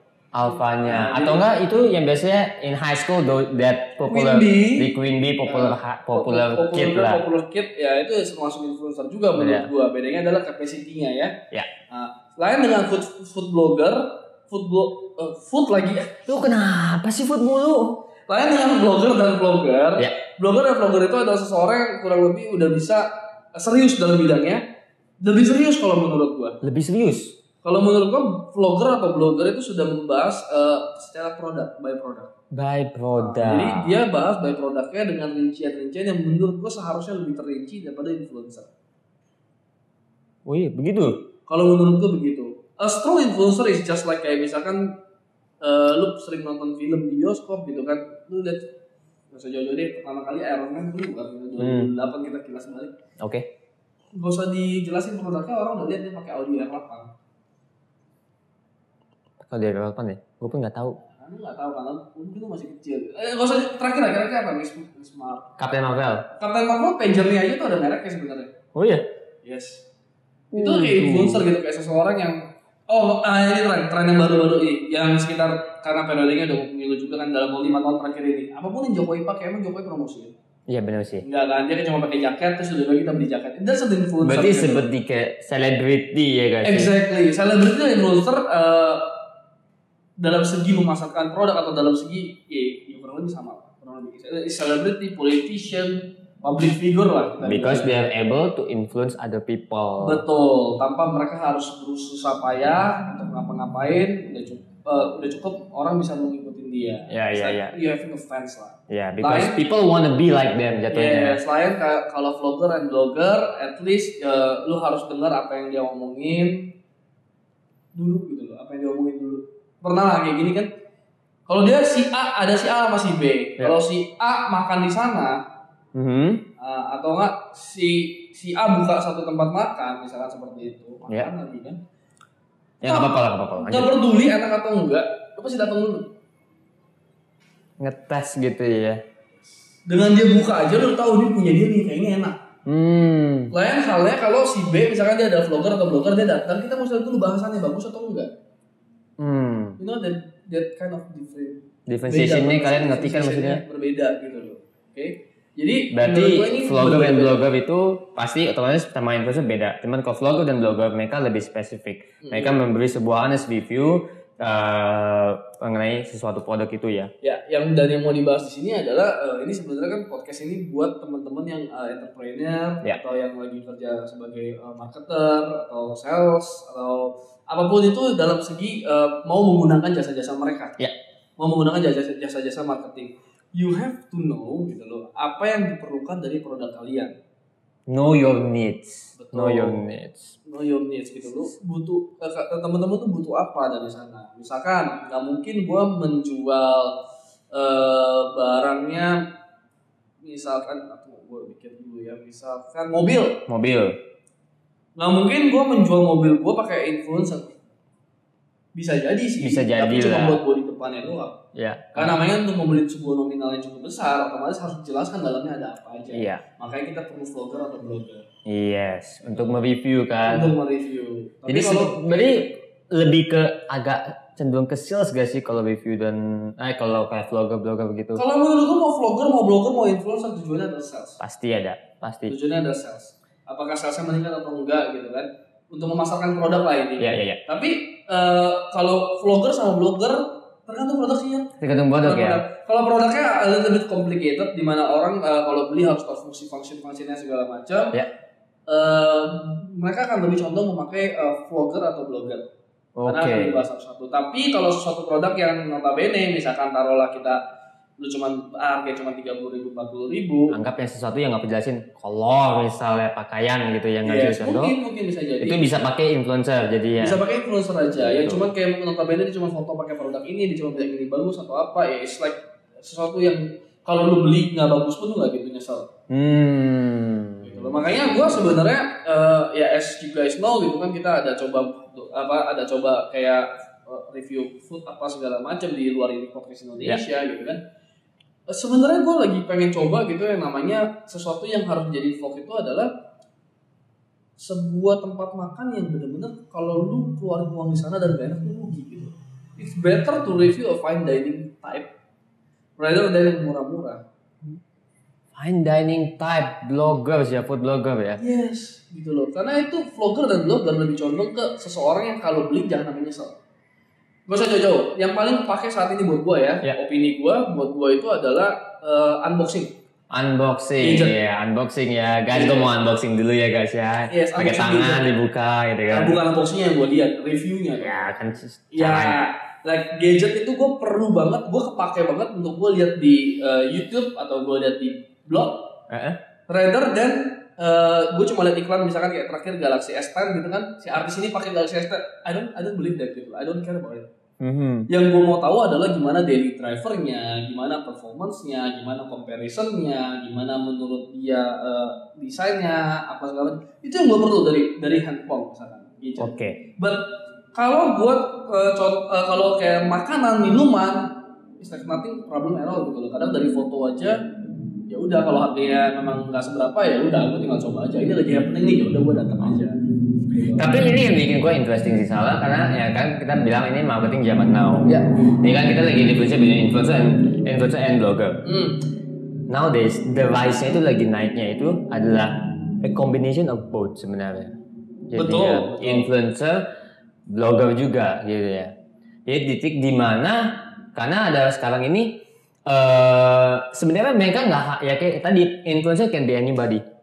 alfanya Nah, atau jadi- enggak itu yang biasanya in high school tho- that popular Queen Bee. di Queen Bee popular ha- popular, Pop- kid popular- lah. Popular kid ya itu termasuk influencer juga menurut Iya. gua. Bedanya adalah capacity-nya ya. Ya. Nah, lain dengan food food blogger, food blog eh, food lagi ya. Lu kenapa sih food mulu? Lain dengan blogger dan vlogger. Ya. Blogger dan vlogger itu adalah seseorang yang kurang lebih udah bisa serius dalam bidangnya. Lebih serius kalau menurut gua. Lebih serius. Kalau menurut gua vlogger atau blogger itu sudah membahas eh, secara produk by produk. by product. Jadi dia bahas by produknya dengan rincian-rincian yang menurut gua seharusnya lebih terrinci daripada influencer. oh iya begitu. Kalau menurut gua begitu. A strong influencer is just like kayak misalkan eh, lu sering nonton film di bioskop gitu kan lu lihat nggak usah jauh-jauh deh pertama kali Iron Man dulu kan 2008 kita kilas balik Oke. nggak usah dijelasin produknya orang udah lihat dia pakai audio R8 Kalau dari apa nih? Gue pun nggak tahu. Nah, lu nggak tahu kan mungkin lu masih kecil eh nggak usah terakhir lah kira-kira apa Miss Miss Marvel Captain Marvel. Captain Marvel pagernya aja tuh ada mereknya sebenarnya Oh iya. yes itu Hmm. kayak influencer gitu kayak seseorang yang oh ah, ini tren tren yang baru-baru ini yang sekitar karena periodenya udah mau pemilu juga kan dalam lima tahun terakhir ini apapun yang Jokowi pakai emang Jokowi promosi Iya benar sih. enggak kan dia cuma pakai jaket terus udah kita beli jaket that's an influencer Berarti gitu. seperti kayak selebriti ya guys. exactly selebriti dan influencer eh, dalam segi memasarkan produk atau dalam segi ya, ya kurang lebih sama kurang lebih selebriti politician public figure lah kita bilang. Because they are able to influence other people. Betul, tanpa mereka harus berusaha payah untuk ngapa-ngapain, udah cukup, eh, udah cukup orang bisa mengikuti dia. Ya ya ya. You having a fans lah. Ya, because people wanna be like them Ya, jatuhnya. selain ka- kalau vlogger dan blogger, at least ya, lu harus dengar apa yang dia omongin dulu gitu loh, apa yang dia omongin dulu. Pernah lah kayak gini kan? Kalau dia si A ada si A sama si B. Ya. Kalau si A makan di sana, Mhm. Uh, atau enggak si si A buka satu tempat makan misalkan seperti itu makan Ya. lagi kan Ya nggak apa-apa lah, nggak apa-apa. nggak Lanjut. peduli anak atau enggak lu pasti datang dulu Ngetes gitu ya. dengan dia buka aja lu tahu dia punya dia nih kayaknya enak Hmm. lain halnya kalau si B misalkan dia ada vlogger atau blogger dia datang kita mau lihat dulu bahasannya bagus atau enggak Hmm. you know that that kind of different Differentiation-nya Beda, kalian ngerti kan differentiation-nya maksudnya? berbeda gitu loh oke jadi Berarti menurut gua ini vlogger dan berbeda. blogger itu pasti otomatis sama influencer beda. Cuman kalau vlogger dan blogger mereka lebih spesifik. Hmm. Mereka memberi sebuah honest review eh, mengenai sesuatu produk itu ya. Ya, yang dan yang mau dibahas di sini adalah eh, ini sebenarnya kan podcast ini buat teman-teman yang eh, entrepreneur Ya. atau yang lagi kerja sebagai eh, marketer atau sales atau apapun itu dalam segi eh, mau menggunakan jasa-jasa mereka. Ya. Mau menggunakan jasa- jasa-jasa marketing. You have to know gitu loh apa yang diperlukan dari produk kalian. Know your needs. Betul. Know your needs. Know your needs gitu loh. Butuh eh, ke- teman-teman tuh butuh apa dari sana. Misalkan nggak mungkin gua menjual eh, barangnya misalkan aku mau gue bikin dulu ya misalkan mobil Mobil. nggak mungkin gue menjual mobil gue pakai influencer bisa jadi sih Bisa jadi tapi cuma lah. buat gue di depannya doang Ya. karena namanya untuk membeli sebuah nominal yang cukup besar otomatis harus dijelaskan dalamnya ada apa aja Iya. makanya kita perlu vlogger atau blogger Yes. Untuk mereview kan. untuk mereview tapi Jadi kalau se- berarti lebih ke agak cenderung ke sales gak sih kalau review dan eh kalau kayak vlogger vlogger begitu kalau menurut gue mau vlogger mau blogger mau influencer tujuannya adalah sales pasti ada pasti tujuannya adalah sales apakah salesnya meningkat atau enggak gitu kan untuk memasarkan produk lah ini ya ya ya Tapi eh, kalau vlogger sama blogger tergantung produknya. tergantung produk ya Kalau produknya a little bit complicated, di mana orang eh, kalau beli harus tahu fungsi function fungsinya segala macam. Ya. Eh, mereka akan lebih condong memakai eh, vlogger atau blogger oke karena akan dibahas satu-satu. Tapi kalau sesuatu produk yang notabene, misalkan taruhlah kita lu cuman ah, harga cuma tiga puluh ribu empat puluh ribu anggap yang sesuatu yang nggak penjelasin kolor misalnya pakaian gitu yang nggak jelas ya, contoh Iya. mungkin mungkin bisa jadi itu bisa pakai influencer jadi ya bisa pakai influencer aja yang Betul. cuman kayak notabene dia cuma foto pakai produk ini dia cuma bilang ini bagus atau apa ya it's like sesuatu yang kalau lu beli nggak bagus pun lu nggak gitu nyesel hmm gitu loh. makanya gua sebenarnya eh, ya as you guys know gitu kan kita ada coba apa ada coba kayak eh, review food apa segala macam di luar ini podcast Indonesia gitu kan Eh, sebenarnya gua lagi pengen coba gitu yang namanya sesuatu yang harus jadi vlog itu adalah sebuah tempat makan yang bener-bener kalau lu keluarin uang di sana dan gak enak lu rugi gitu it's better to review a fine dining type rather than yang murah-murah fine dining type bloggers ya food blogger ya Yes, gitu loh. Karena itu vlogger dan blogger lebih condong ke seseorang yang kalau beli jangan sampai nyesel. Gak usah jauh-jauh. Yang paling pakai saat ini buat gua ya, Ya. opini gua buat gua itu adalah eh, unboxing. unboxing Gadget. ya unboxing ya guys gue mau unboxing dulu ya guys ya Yes, pakai unboxing tangan gadget. dibuka gitu kan Nah, bukan unboxingnya yang gua lihat, reviewnya. ya kan Ya, caranya. like gadget itu gua perlu banget, gua kepake banget untuk gua lihat di eh, YouTube atau gua lihat di blog Heeh. rather than eh, gua cuma lihat iklan misalkan kayak terakhir Galaxy S10 gitu kan si artis ini pakai Galaxy S10 I don't I don't believe that gitu I don't care about it Mhm. Yang gue mau tahu adalah gimana daily drivernya, gimana performance-nya, gimana comparison-nya, gimana menurut dia eh, desainnya, apa segala macam. Itu yang gue perlu dari dari handphone misalkan. Gadget. Oke. But kalau buat eh, con- eh, kalau kayak makanan, minuman, it's like nothing problem at all gitu loh. Kadang dari foto aja ya udah kalau harganya memang nggak seberapa ya udah gue tinggal coba aja ini lagi happening nih ya udah gue datang aja Gitu. Tapi ini yang bikin gue interesting sih salah karena ya kan kita bilang ini marketing zaman now. ya Ini kan kita lagi differentiate between influencer and influencer and blogger. hmm. Nowadays, the rise-nya itu lagi naiknya itu adalah a combination of both sebenarnya. Jadi Betul, ya, betul. influencer, blogger juga gitu ya. Jadi titik di mana karena ada sekarang ini eh sebenarnya mereka nggak ya kayak tadi influencer can be anybody.